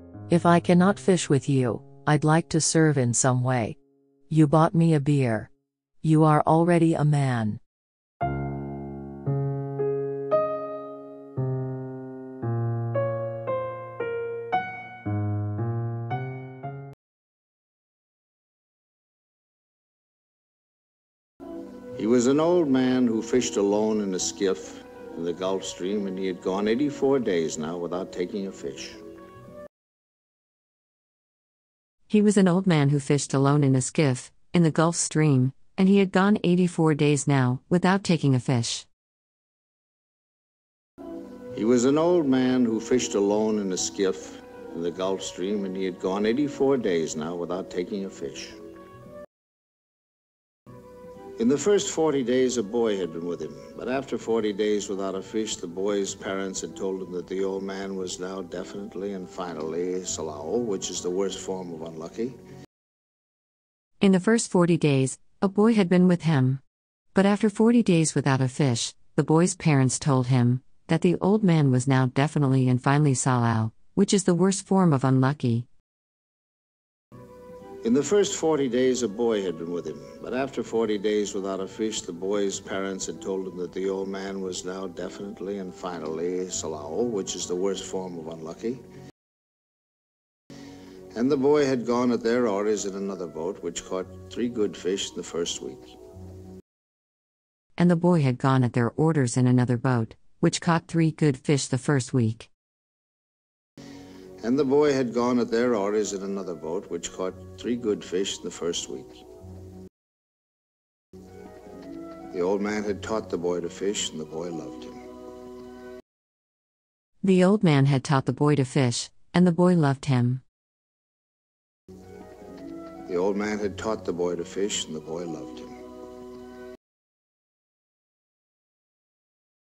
If I cannot fish with you, I'd like to serve in some way. You bought me a beer. You are already a man. He was an old man who fished alone in a skiff in the Gulf Stream, and he had gone 84 days now without taking a fish. He was an old man who fished alone in a skiff, in the Gulf Stream, and he had gone 84 days now, without taking a fish. He was an old man who fished alone in a skiff in the Gulf Stream, and he had gone 84 days now without taking a fish. In the first 40 days, a boy had been with him, but after 40 days without a fish, the boy's parents had told him that the old man was now definitely and finally Salao, which is the worst form of unlucky. In the first 40 days, a boy had been with him. But after 40 days without a fish, the boy's parents told him that the old man was now definitely and finally Salao, which is the worst form of unlucky. In the first 40 days, a boy had been with him, but after 40 days without a fish, the boy's parents had told him that the old man was now definitely and finally Salao, which is the worst form of unlucky. And the boy had gone at their orders in another boat, which caught three good fish in the first week. And the boy had gone at their orders in another boat, which caught three good fish the first week. And the boy had gone at their orders in another boat, which caught three good fish in the first week. The old man had taught the boy to fish, and the boy loved him. The old man had taught the boy to fish, and the boy loved him. The old man had taught the boy to fish, and the boy loved him.